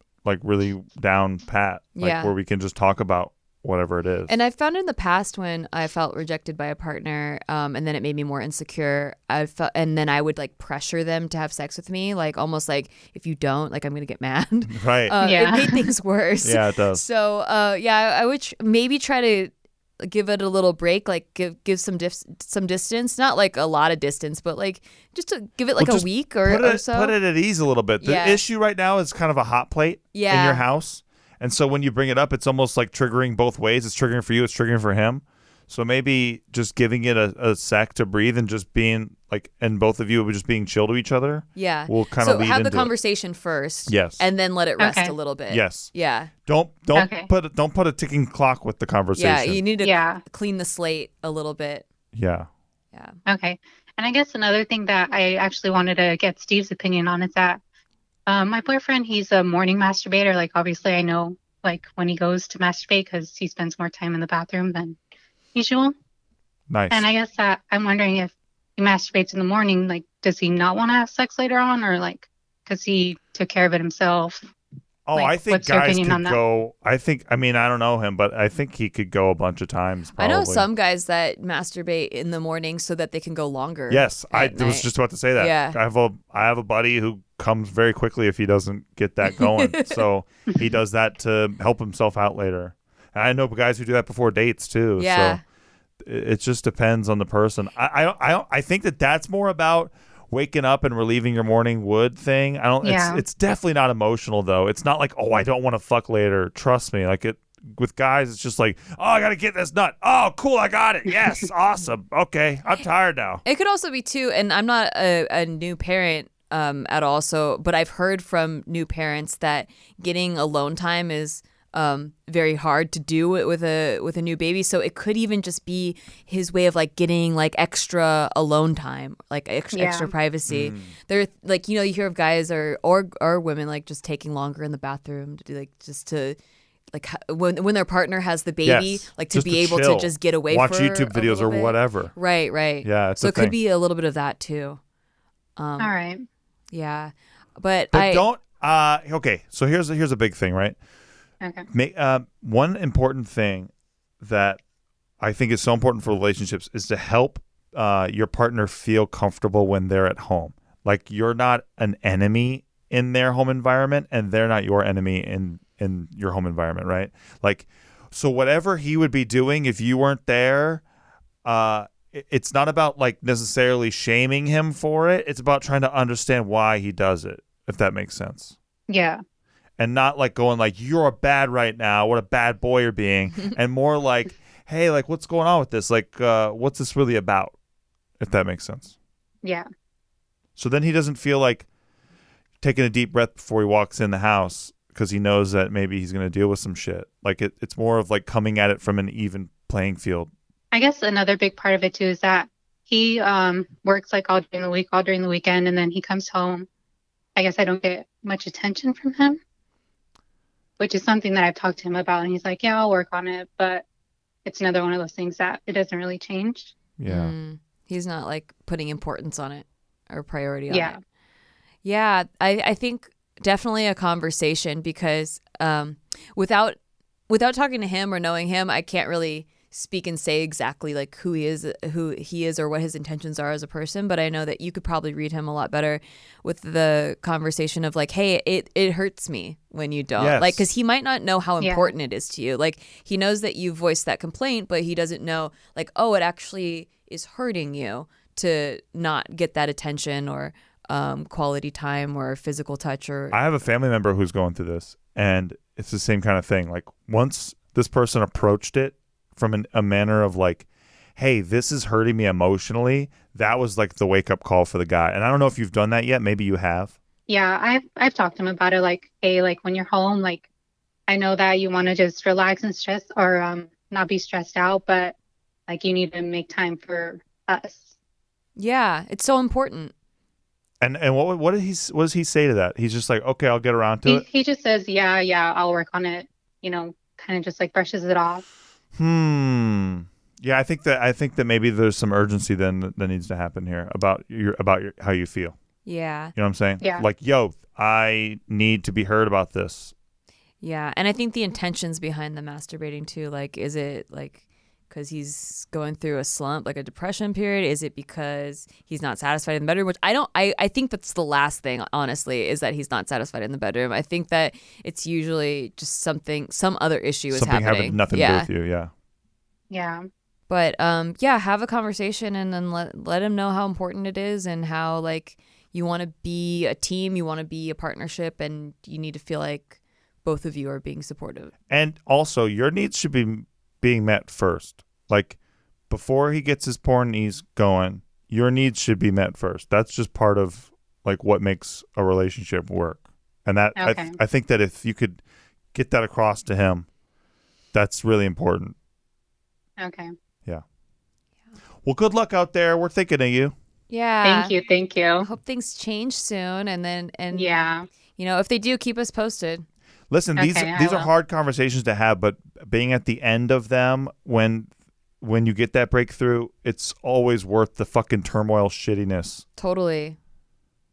like really down pat. Like Yeah. where we can just talk about whatever it is. And I've found in the past when I felt rejected by a partner, um, and then it made me more insecure. I felt, and then I would like pressure them to have sex with me, like almost like if you don't, like I'm gonna get mad. right. Uh, Yeah. It made things worse. yeah, it does. So, uh, yeah, I, I would tr- maybe try to give it a little break, like give give some dif- some distance, not like a lot of distance, but like just to give it like Well, a just week or, put or it, so. Put it at ease a little bit. The Yeah. issue right now is kind of a hot plate in Yeah. your house. And so when you bring it up, it's almost like triggering both ways. It's triggering for you, it's triggering for him. So maybe just giving it a, a sec to breathe and just being like, and both of you just being chill to each other. yeah. Will kind Uh, so of lead have the into it. conversation first. Yes. And then let it rest Okay. a little bit. Yes. Yeah. Don't don't Okay. put don't put a ticking clock with the conversation. Yeah. You need to Yeah. clean the slate a little bit. yeah. Yeah. Okay. And I guess another thing that I actually wanted to get Steve's opinion on is that um, my boyfriend, he's a morning masturbator. Like, obviously, I know like when he goes to masturbate because he spends more time in the bathroom than usual. Nice. And I guess that I'm wondering if he masturbates in the morning, like, does he not want to have sex later on, or like, because he took care of it himself? Oh, Like, I think what's your guys opinion on could that? go. I think. I mean, I don't know him, but I think he could go a bunch of times. Probably. I know some guys that masturbate in the morning so that they can go longer. Yes, I at was night. just about to say that. Yeah. I have a I have a buddy who comes very quickly if he doesn't get that going. so he does that to help himself out later. And I know guys who do that before dates too. Yeah. So it it just depends on the person. I I I, I think that that's more about waking up and relieving your morning wood thing. I don't Yeah. it's it's definitely not emotional though. It's not like, "Oh, I don't want to fuck later." Trust me. Like it with guys, it's just like, oh, I gotta get this nut. Oh, cool, I got it. Yes, awesome. Okay, I'm tired now. It could also be too, and I'm not a, a new parent um, at all. So, but I've heard from new parents that getting alone time is um, very hard to do it with a with a new baby. So it could even just be his way of like getting like extra alone time, like ex- Yeah. extra Mm. privacy. They're like you know you hear of guys or or or women like just taking longer in the bathroom to do like just to. Like h- when when their partner has the baby, Yes. like to Just be able chill. to just get away, watch for YouTube a videos or little bit. whatever. Right, right. Yeah, it's a So it could thing. be a little bit of that too. Um, All right. Yeah, but, But I don't. Uh, okay, so here's here's a big thing, right? Okay. Make uh, one important thing that I think is so important for relationships is to help uh, your partner feel comfortable when they're at home. Like you're not an enemy in their home environment, and they're not your enemy in in your home environment, right? Like, so whatever he would be doing if you weren't there, uh, it- it's not about like necessarily shaming him for it. It's about trying to understand why he does it, if that makes sense Yeah. and not like going like you're a bad right now what a bad boy you're being and more like hey like what's going on with this like uh, what's this really about if that makes sense Yeah. so then he doesn't feel like taking a deep breath before he walks in the house because he knows that maybe he's going to deal with some shit like it, it's more of like coming at it from an even playing field I guess another big part of it too is that he um, works like all during the week, all during the weekend, and then he comes home. I guess I don't get much attention from him, which is something that I've talked to him about, and he's like, "Yeah, I'll work on it," but it's another one of those things that it doesn't really change. yeah Mm, he's not like putting importance on it or priority on Yeah. it. Yeah, I I think definitely a conversation because um, without without talking to him or knowing him, I can't really speak and say exactly like who he is who he is or what his intentions are as a person but i know that you could probably read him a lot better with the conversation of like hey it, it hurts me when you don't Yes. like because he might not know how Yeah. important it is to you like he knows that you voiced that complaint but he doesn't know like oh it actually is hurting you to not get that attention or um, quality time or physical touch or I have a family member who's going through this, and it's the same kind of thing. Like once this person approached it from an, a manner of like, "Hey, this is hurting me emotionally," that was like the wake up call for the guy. And I don't know if you've done that yet. Maybe you have. Yeah, I've I've talked to him about it. Like, hey, like when you're home, like I know that you want to just relax and stress or um, not be stressed out, but like you need to make time for us. yeah it's so important And and what what did he s- what does he say to that? He's just like, "Okay, I'll get around to he, it." he just says, yeah, yeah, I'll work on it. You know, kind of just like brushes it off. Hmm. Yeah, I think that I think that maybe there's some urgency then that that needs to happen here about your about your how you feel. yeah You know what I'm saying? Yeah. Like, yo, I need to be heard about this. Yeah, and I think the intentions behind the masturbating too, like is it like because he's going through a slump, like a depression period? Is it because he's not satisfied in the bedroom? Which I don't. I I think that's the last thing, honestly, is that he's not satisfied in the bedroom. I think that it's usually just something, some other issue is Something happening. having nothing yeah. to do with you. Yeah. Yeah. But um, yeah, have a conversation and then let let him know how important it is and how like you want to be a team, you want to be a partnership, and you need to feel like both of you are being supportive. And also, your needs should be being met first. Like before he gets his porn needs going, your needs should be met first. That's just part of like what makes a relationship work. And that I, Okay. I think that if you could get that across to him, that's really important. Okay. Well, good luck out there. We're thinking of you. Yeah. Thank you. Thank I you. hope things change soon, and then and Yeah. you know if they do, keep us posted. Listen, these Okay, I these are will. hard conversations to have, but being at the end of them when when you get that breakthrough, it's always worth the fucking turmoil shittiness. Totally.